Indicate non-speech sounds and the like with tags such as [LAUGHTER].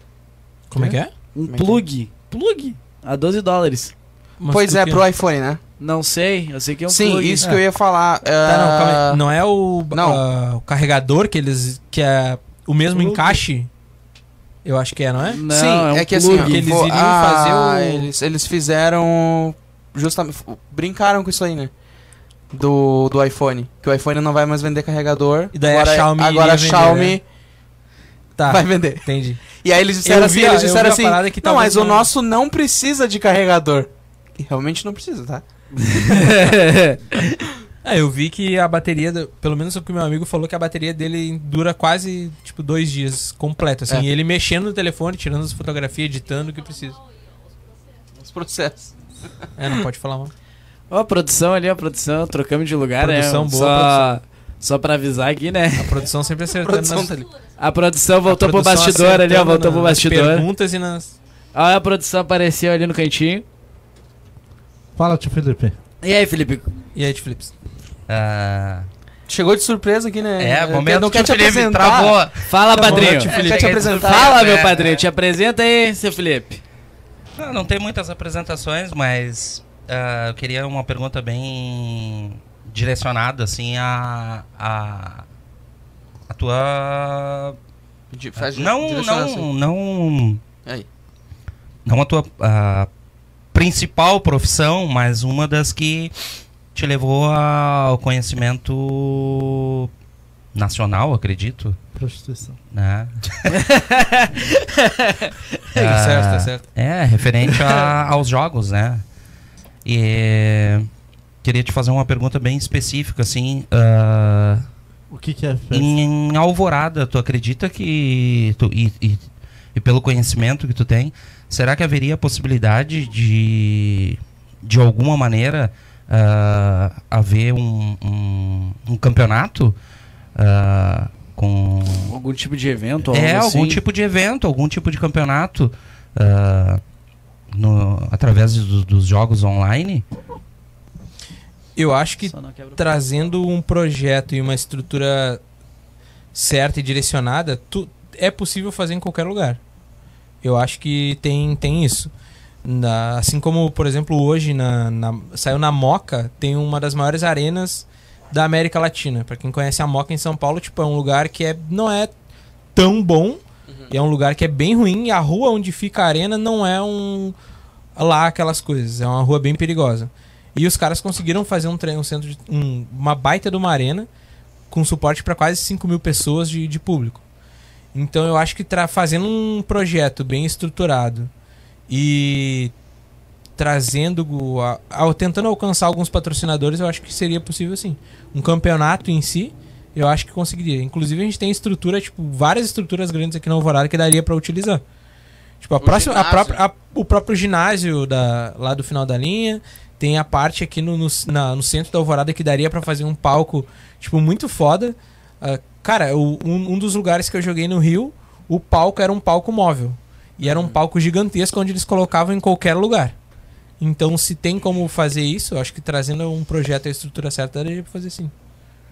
Como é que é? Um Como é que é? plug? Plug? A 12 dólares. Mas pois do é, quê? pro iPhone, né? Não sei, eu sei que é um Sim, plug. isso que eu ia falar. né? Tá, não, ah, calma aí. Não é o, Não. ah, o carregador que eles. que é o mesmo encaixe? Eu acho que é, não é? Não, Sim, é, um é que assim, plug. ó, que eles vou- iriam ah, fazer o- eles, eles fizeram justamente brincaram com isso aí, né? Do, do iPhone, que o iPhone não vai mais vender carregador. E daí a agora é- Xiaomi agora a iria vender, né? Xiaomi Tá, vai vender. entendi. E aí eles disseram Eu vi assim, a- eles eu vi disseram a assim, parada que não, talvez mas o não- nosso [LAUGHS] não precisa de carregador. E realmente não precisa, tá? [LAUGHS] É, eu vi que a bateria, do- pelo menos o que meu amigo falou, que a bateria dele dura quase, tipo, dois dias completo, assim. É. E ele mexendo no telefone, tirando as fotografias, editando o que precisa. Os processos. É, não pode falar mal. Ó, a produção ali, ó, a produção, trocamos de lugar, Produção né? boa, só, só pra avisar aqui, né? A produção sempre acertando Produção nas... tá ali. A produção voltou a pro produção bastidor ali, ó, acertando voltou pro nas bastidor. perguntas e nas... Ó, a produção apareceu ali no cantinho. Fala, tio Felipe. E aí, Felipe? E aí, Flips? Ah, Chegou de surpresa aqui, né? é, Eu momento não que quer o te Felipe apresentar. travou. Fala, padrinho. Tio É, quer te Felipe. apresentar. Fala, meu É. padrinho. Te apresenta aí, seu Felipe. Não, não tem muitas apresentações, mas ah, eu queria uma pergunta bem direcionada, assim, a, a, a tua... De- faz- Ah, não, direciona não, assim. não... Aí. Não a tua ah, principal profissão, mas uma das que te levou ao conhecimento nacional, acredito, Prostituição. né? Tá certo, tá certo. É, referente a- aos jogos, né? E eh, queria te fazer uma pergunta bem específica, assim. ah, O que, que é festa? em Alvorada, tu acredita que. tu- e, e- e pelo conhecimento que tu tem, será que haveria a possibilidade de, de alguma maneira, ah, haver um, um- um campeonato? ah, com Algum tipo de evento? é, algo algum assim? tipo de evento, algum tipo de campeonato ah, no- através do- dos jogos online. Eu acho que Só não quebra o- trazendo um projeto e uma estrutura certa e direcionada, tu, é possível fazer em qualquer lugar. Eu acho que tem, tem isso. Na- assim como, por exemplo, hoje na, na- saiu na Moca, tem uma das maiores arenas da América Latina. Pra quem conhece a Moca em São Paulo, tipo, é um lugar que é, não é tão bom, e é um lugar que é bem ruim, e a rua onde fica a arena não é um lá aquelas coisas, é uma rua bem perigosa. E os caras conseguiram fazer um, tre- um centro de- um- uma baita de uma arena com suporte para quase 5 mil pessoas de, de público. Então eu acho que tra- fazendo um projeto bem estruturado e trazendo o- a- ao- tentando alcançar alguns patrocinadores, eu acho que seria possível sim. Um campeonato em si, eu acho que conseguiria. Inclusive a gente tem estrutura, tipo, várias estruturas grandes aqui na Alvorada que daria para utilizar. Tipo, a O próxima, a ginásio. própria- a- o próprio ginásio da, lá do final da linha, tem a parte aqui no, no, na- no centro da Alvorada que daria pra fazer um palco, tipo, muito foda. Ah, cara, o- um, um dos lugares que eu joguei no Rio, o palco era um palco móvel. E Uhum. era um palco gigantesco onde eles colocavam em qualquer lugar. Então, se tem como fazer isso, eu acho que trazendo um projeto e a estrutura certa, daria pra fazer sim.